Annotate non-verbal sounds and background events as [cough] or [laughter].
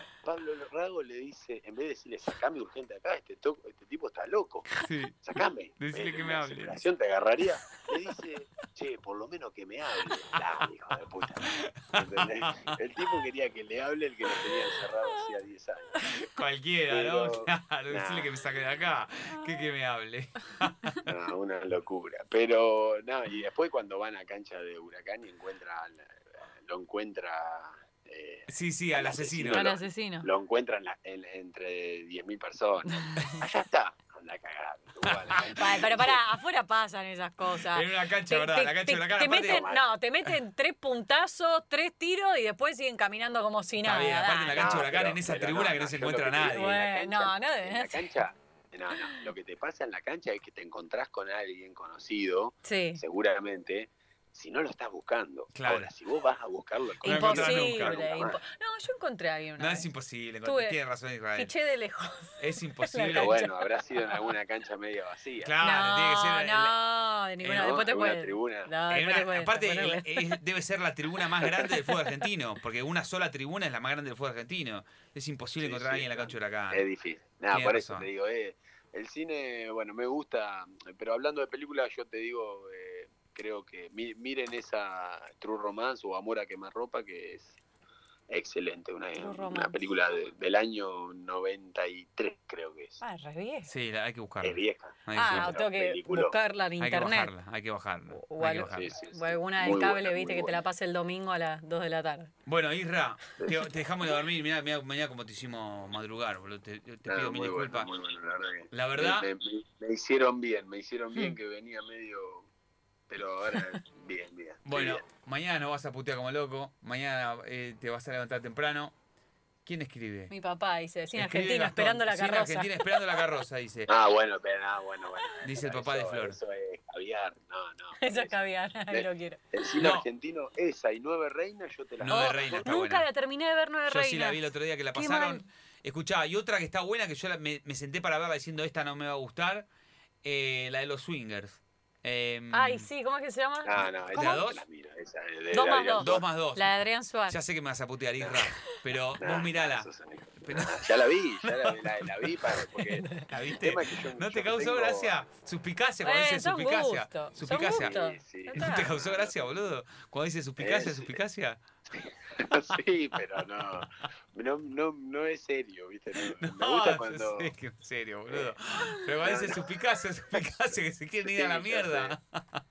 Pablo Rago le dice, en vez de decirle sacame urgente acá, este to- este tipo está loco, [laughs] Sí. sacame. [laughs] Decile Eh, que me la hable. desesperación te agarraría. Le dice, che, por lo menos que me hable. Dale, hijo de puta. ¿Entendés? El tipo quería que le hable el que lo tenía encerrado hacía 10 años. Cualquiera, ¿no? [laughs] Claro, decirle nah. que me saque de acá. Que que me hable. No, una locura. Pero no, y después cuando van a cancha de Huracán y encuentra, al- lo encuentra, eh, Sí, sí, al asesino. asesino. Al lo- asesino. lo encuentran la- en- entre 10.000 personas. [laughs] Allá está, anda a cagar. la. Pa- [laughs] Pero pará, afuera pasan esas cosas. En una cancha, Te, ¿verdad? te- la cancha te- de Huracán, te aparte- meten, no, te meten tres puntazos, tres tiros y después siguen caminando como si nada. bien, aparte en la cancha de No, Huracán, pero- en esa tribuna que no se lo encuentra te nadie. en la Bueno, cancha- no, no En la cancha, no, no, lo que te pasa en la cancha es que te encontrás con alguien conocido, Sí. seguramente, si no lo estás buscando. Claro. Ahora, si vos vas a buscarlo, No Imposible. nunca. impo- no, yo encontré a alguien una No, vez. es imposible. Tuve- Tiene razón Israel. Fiché de lejos. [laughs] Es imposible. Pero bueno, habrá sido en alguna cancha media vacía. Claro, tiene que ser. no, en- no, de ninguna. ¿no? después te cuento. tribuna. No, en después una- te cuento, aparte, el- cuento. es- debe ser la tribuna más grande del fútbol argentino, porque una sola tribuna es la más grande del fútbol argentino. Es imposible Sí, encontrar a alguien en la cancha de Huracán. Es difícil. Nada, por eso te digo, eh, el cine, bueno, me gusta, pero hablando de películas, yo te digo, eh, creo que mi- miren esa True Romance o Amor a quemarropa, que es excelente, una, una película de- del año 93 creo que es. Ah, re vieja. Sí, la- hay que buscarla. Es vieja. Hay que Ah, buscarla. tengo que Película. buscarla en Hay que internet. bajarla, hay que bajarla. O hay que algo- bajarla. Sí, sí, sí. O alguna del Muy cable, buena, viste, que te la pase el domingo a las 2 de la tarde. Bueno, Isra, te, te dejamos de dormir. Mirá, mirá, mirá cómo te hicimos madrugar, boludo. Te, pido mil bueno, disculpas. muy bueno, la verdad que La verdad, me, me- me hicieron bien, me hicieron bien Hmm. que venía medio, pero ahora bien, bien. [laughs] bueno, bien. mañana no vas a putear como loco. Mañana eh, te vas a levantar temprano. ¿Quién escribe? Mi papá dice, sin Escribe Argentina, Gastón. esperando la Sin carroza. Argentina esperando la carroza, dice. Ah, bueno, pero ah, bueno, bueno. [laughs] Dice el papá de Flor. Eso es caviar, no, no. [laughs] Eso es caviar, ahí lo quiero. El cine No. argentino, esa y Nueve Reinas, yo te la Nueve Reinas está Nunca buena. la terminé de ver Nueve Yo Reinas. sí la vi el otro día que la Qué pasaron. mal. Escuchá, y otra que está buena que yo la- me, me senté para verla diciendo esta no me va a gustar. eh, la de los swingers. Em, Ay, sí, ¿cómo es que se llama? No, no, ¿Cómo? la miro, esa es de Dos la más vida dos. Dos más dos. La de Adrián Suárez. Ya sé que me vas a putear, Isra, [laughs] pero Nah, vos mirala. [laughs] Ya la vi, ya la, la- la vi para, [laughs] porque ¿La viste? es que yo- ¿No yo te causó tengo- gracia? Suspicacia, cuando Eh, dice suspicacia. gustos, son Suspicacia. Sí, sí. ¿No te causó gracia, boludo? Cuando dice suspicacia, Eh, suspicacia. Sí, [laughs] pero no, no, no, no es serio, ¿viste? No, me gusta cuando... sé que en serio, boludo. Pero cuando No, suspicacia, suspicacia, que se quieren ir a la Sí, mierda.